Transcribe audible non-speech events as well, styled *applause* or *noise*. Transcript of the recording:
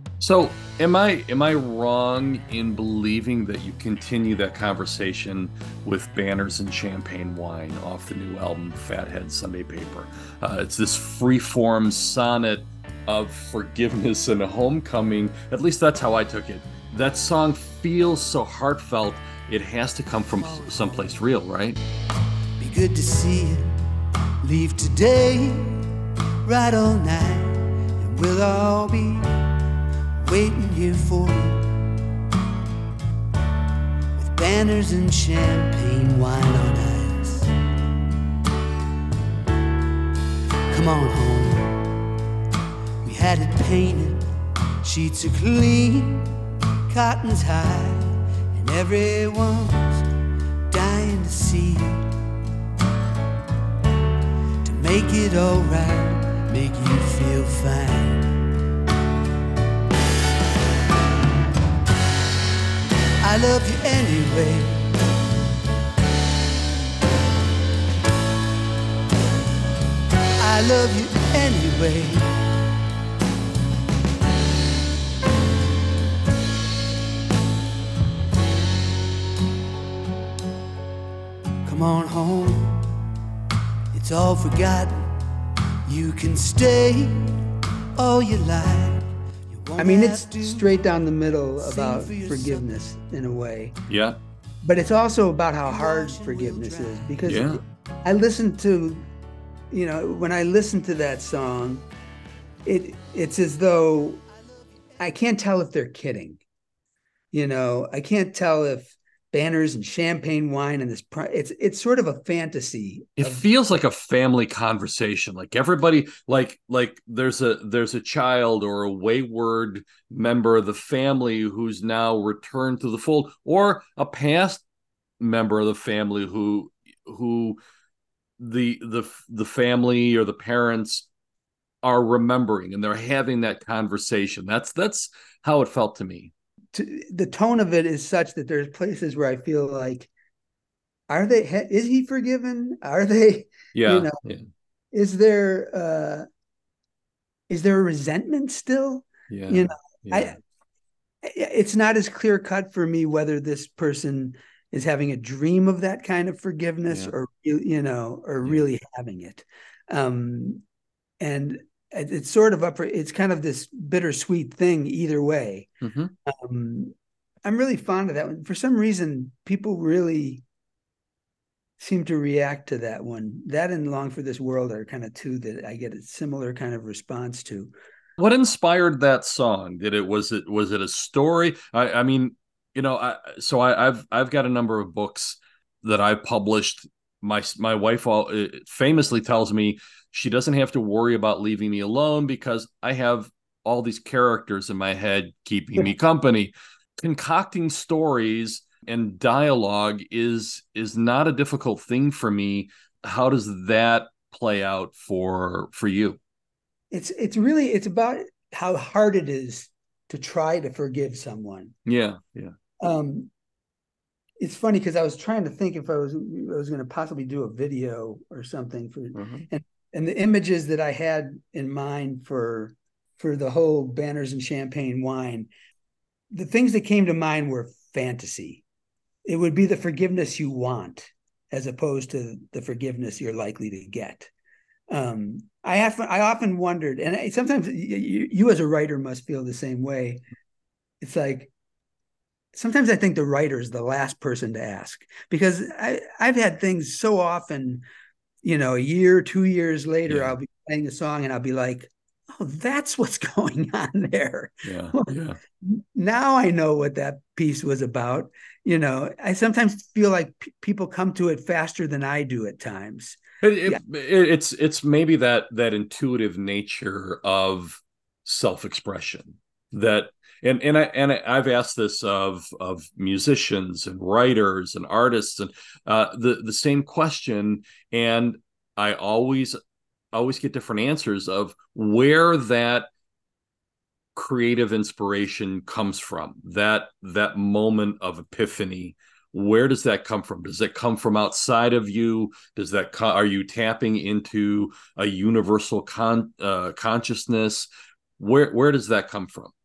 So, am I am I wrong in believing that you continue that conversation with banners and champagne wine off the new album Fat Head Sunday Paper? Uh, it's this free-form sonnet of forgiveness and homecoming. At least that's how I took it. That song feels so heartfelt. It has to come from someplace real, right? Be good to see you. Leave today, right all night, and we'll all be waiting here for you with banners and champagne wine on ice. Come on home. We had it painted, sheets are clean, cotton's high, everyone's dying to see you. To make it alright, make you feel fine. I love you anyway. I love you anyway. Come on home, it's all forgotten. You can stay all you like. I mean, it's straight down the middle about forgiveness in a way. Yeah. But it's also about how hard forgiveness is because yeah. I listened to, you know, when I listen to that song, it it's as though I can't tell if they're kidding. You know, I can't tell if banners and champagne wine and this it's it's sort of a fantasy it of, feels like a family conversation like everybody like like there's a there's a child or a wayward member of the family who's now returned to the fold or a past member of the family who who the the the family or the parents are remembering and they're having that conversation. That's that's how it felt to me to, the tone of it is such that there's places where I feel like, are they? Is he forgiven? Are they? Yeah. You know, yeah. Is there? uh Is there a resentment still? Yeah. You know, yeah. I. It's not as clear cut for me whether this person is having a dream of that kind of forgiveness yeah. or you know or really having it um and it's sort of up it's kind of this bittersweet thing either way. Mm-hmm. um, i'm really fond of that one. For some reason people really seem to react to that one. That and long for this world are kind of two that i get a similar kind of response to. What inspired that song? Did it was it was it a story? I, I mean you know I, so I, i've i've got a number of books that i've published. My my wife all, uh, famously tells me she doesn't have to worry about leaving me alone because I have all these characters in my head keeping me *laughs* company. Concocting stories and dialogue is is not a difficult thing for me. How does that play out for for you? It's it's really it's about how hard it is to try to forgive someone. Yeah, yeah. Um, it's funny because I was trying to think if I was I was going to possibly do a video or something for, mm-hmm. and and the images that I had in mind for for the whole banners and champagne wine, the things that came to mind were fantasy. It would be the forgiveness you want, as opposed to the forgiveness you're likely to get. Um, I have I often wondered, and I, sometimes you, you as a writer must feel the same way. It's like sometimes I think the writer is the last person to ask because I, I've had things so often you know, a year, two years later, yeah. I'll be playing a song and I'll be like, oh, that's what's *laughs* going on there. Yeah. *laughs* yeah. now I know what that piece was about. You know, I sometimes feel like p- people come to it faster than I do at times. It, it, yeah. it, it's it's maybe that that intuitive nature of self-expression that and and I and I've asked this of of musicians and writers and artists and uh, the the same question, and I always always get different answers of where that creative inspiration comes from that that moment of epiphany. Where does that come from? Does it come from outside of you? Does that co- are you tapping into a universal con uh, consciousness? Where where does that come from